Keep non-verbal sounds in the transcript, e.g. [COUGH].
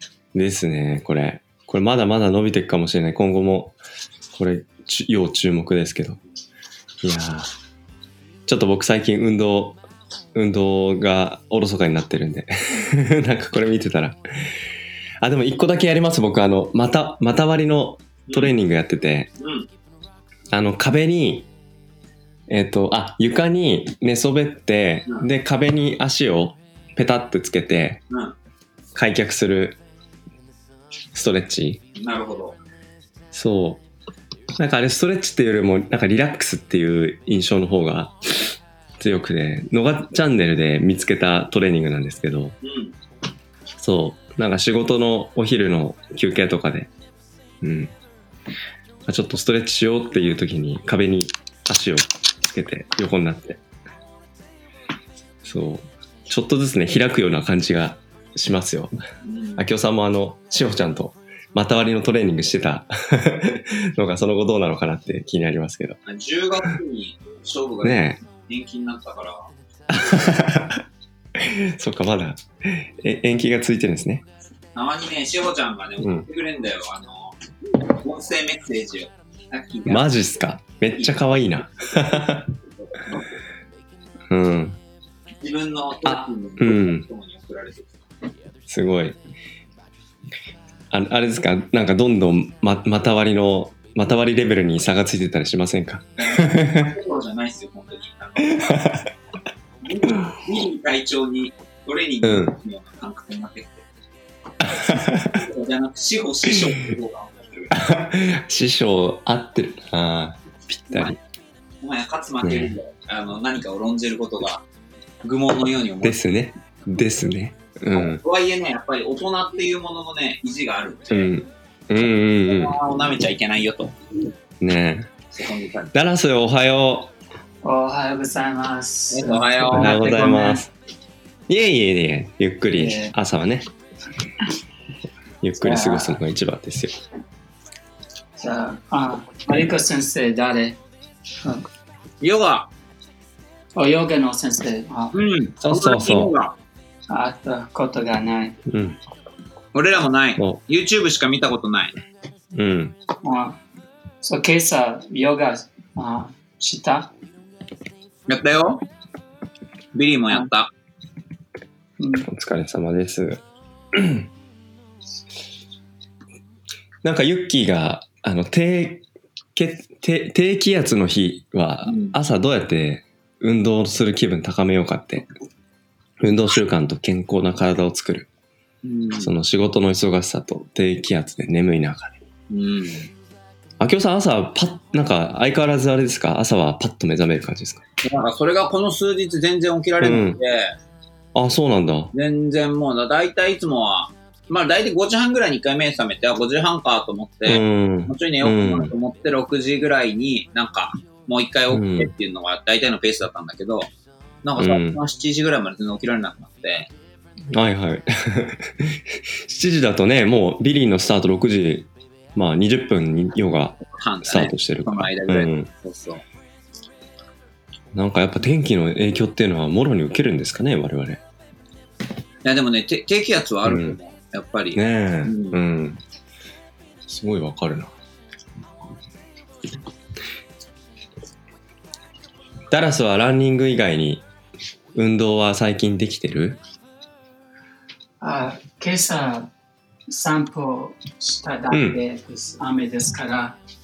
ですね、これ。これまだまだ伸びていくかもしれない。今後も、これ、ちゅ要注目ですけど。いやーちょっと僕最近運動、運動がおろそかになってるんで。 [LAUGHS] なんかこれ見てたら。あ、でも一個だけやります。僕、あの、また、股割りのトレーニングやってて、うん。あの、壁に、えっ、と、あ、床に寝そべって、うんで、壁に足をペタってつけて、うん。開脚するストレッチ。なるほど。そう。なんかあれストレッチっていうよりも、なんかリラックスっていう印象の方が強くて、のがチャンネルで見つけたトレーニングなんですけど、うん。そう。なんか仕事のお昼の休憩とかで、うん。まあちょっとストレッチしようっていう時に壁に足をつけて横になって。そう。ちょっとずつね、開くような感じがしますよ。うんあきおさんもあの、しほちゃんと股割りのトレーニングしてた [LAUGHS] のがその後どうなのかなって気になりますけど。 10月に勝負がね延期になったから、え。そっか、まだ、え、延期がついてるんですね。たまにね、しほちゃんがね、うん送ってくれんだよ、あの、音声メッセージを。さっきがマジっすか。めっちゃ可愛いな。 [LAUGHS] うん。自分のトークのあうんともに送られてきすごい。ああれですか、なんかどんどん、ま、股割りの、股割りレベルに差がついてたりしませんかた。ところじゃないですよ、本当に。あの、ミリ会長にトレーニングのような感覚になってきて。そうじゃなく、しほ師匠の方が送ってくる。師匠、合ってる。ああ、ぴったり。お前、勝つ負けるんだよ。あの、何かを論じることが愚問のように思うで。すね。ですね。うん。とはいえね、やっぱり大人っていうもののね、意地があるんうで、ん。うんうんうん大。人を舐めちゃいけないよと、ねえ。そこにいたダラスおはよおはようございます。おはよう。うおはようございます。いえいえいえ、ゆっくりいえ、朝はね、ゆっくり過ごすのが一番ですよ。じゃあ、あ、マリコ先生誰あヨガおヨガの先生。あ、うん、そうそうそうう。会ったことがない。うん。俺らもない。お YouTube しか見たことない。うん。あ、そう、今朝ヨガあしたやったよ。ビリーもやった。うんお疲れ様です。 [CLEARS THROAT] なんかユッキーが、あの、低血低低気圧の日はうん、朝どうやって運動する気分高めようかって、運動習慣と健康な体を作る。うん。その仕事の忙しさと低気圧で眠い中で。うん。あきおさん、朝、パッ、なんか、相変わらずあれですか朝はパッと目覚める感じですかだからそれがこの数日全然起きられなくて、あ、そうなんだ。全然もう、だいたいいつもは、まあだいたい5時半ぐらいに1回目覚めて、あ、5時半かと思っうて、んも。うちょい寝ようかなと思って6時ぐらいになんか、もう一回起きてっていうのが大体のペースだったんだけど、なんかさ、うんまあ7時ぐらいまで全然起きられなくなって、はいはい。7時だとね、もうビリーのスタート6時、まあ20分にヨガ半スだタねー。トしてるかそのら、間ぐらいうん、そうそう。なんかやっぱ天気の影響っていうのはもろに受けるんですかね、我々。ねいやでもね、て低気圧はあると思う。やっぱり。え、うんうん。すごいわかるな。ダラスはランニング以外に運動は最近できてるあ今朝散歩しただけです、雨ですから。